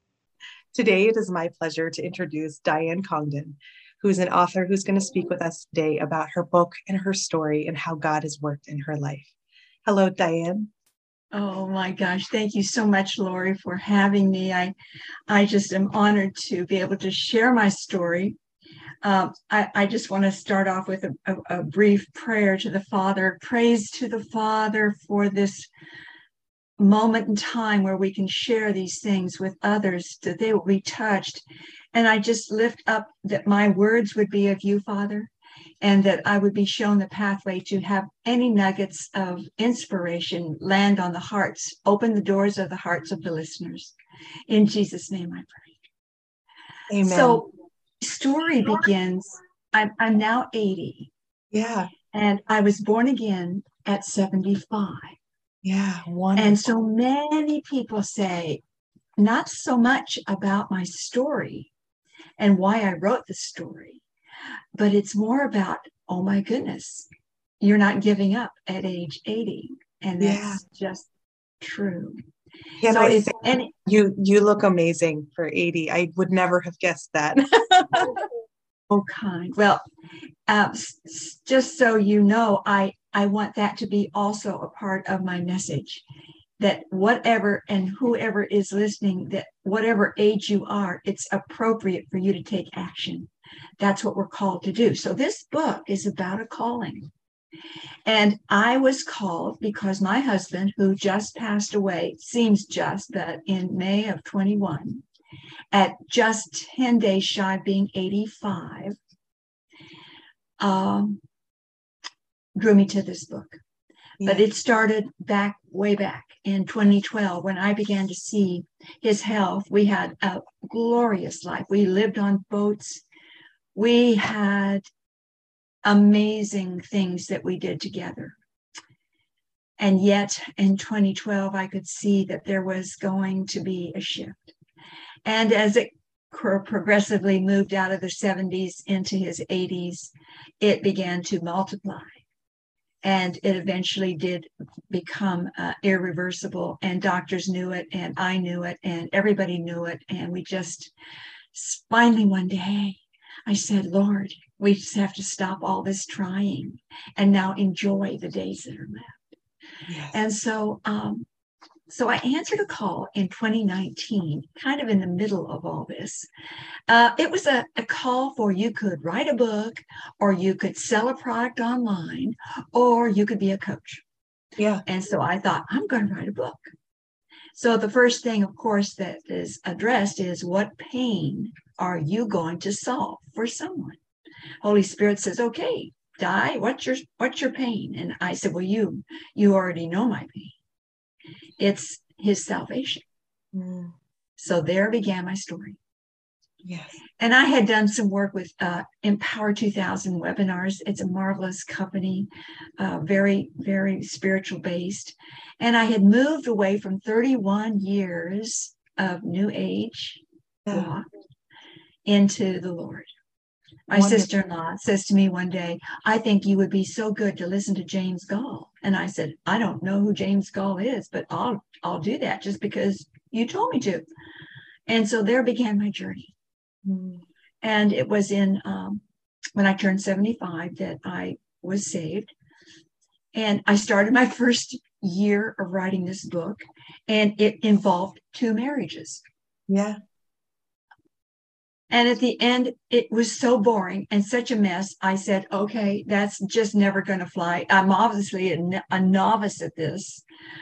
Today, it is my pleasure to introduce Dianne Congdon who's an author who's going to speak with us today about her book and her story and how God has worked in her life. Hello, Dianne. Oh my gosh, thank you so much, Lori, for having me. I, I just am honored to be able to share my story. Um, I, I, just want to start off with a, a, a brief prayer to the Father. Praise to the Father for this moment in time where we can share these things with others, that they will be touched and I just lift up that my words would be of you, Father, and that I would be shown the pathway to have any nuggets of inspiration land on the hearts, open the doors of the hearts of the listeners. In Jesus' name I pray. Amen. So, story begins. I'm, I'm now 80. Yeah. And I was born again at 75. Yeah. Wonderful. And so many people say, not so much about my story, and why I wrote the story. But it's more about, oh my goodness, you're not giving up at age 80. And that's yeah. just true. Can so I say, any, you you look amazing for 80. I would never have guessed that. oh, kind. Well, uh, just so you know, I I want that to be also a part of my message that whatever and whoever is listening, that whatever age you are, it's appropriate for you to take action. That's what we're called to do. So this book is about a calling. And I was called because my husband, who just passed away, seems just, that in May of 21, at just 10 days shy of being 85, um, drew me to this book. Yeah. But it started back, way back in 2012 when I began to see his health. We had a glorious life. We lived on boats. We had amazing things that we did together. And yet in 2012, I could see that there was going to be a shift. And as it progressively moved out of the 70s into his 80s, it began to multiply and it eventually did become uh, irreversible and doctors knew it and i knew it and everybody knew it and we just finally one day i said lord we just have to stop all this trying and now enjoy the days that are left yes. and so um, so I answered a call in 2019, kind of in the middle of all this. Uh, it was a, a call for you could write a book, or you could sell a product online, or you could be a coach. Yeah. And so I thought, I'm going to write a book. So the first thing, of course, that is addressed is what pain are you going to solve for someone? Holy Spirit says, okay, Di, what's your what's your pain? And I said, well, you you already know my pain it's his salvation. Mm. So there began my story. Yes. And I had done some work with uh, Empower 2000 webinars. It's a marvelous company, uh, very, very spiritual based. And I had moved away from 31 years of New Age yeah. walk into the Lord. My sister in law says to me one day, I think you would be so good to listen to James Goll. And I said, I don't know who James Goll is, but I'll I'll do that just because you told me to. And so there began my journey. Mm. And it was in um, when I turned 75 that I was saved. And I started my first year of writing this book, and it involved two marriages. Yeah. And at the end, it was so boring and such a mess. I said, okay, that's just never going to fly. I'm obviously a, a, novice at this.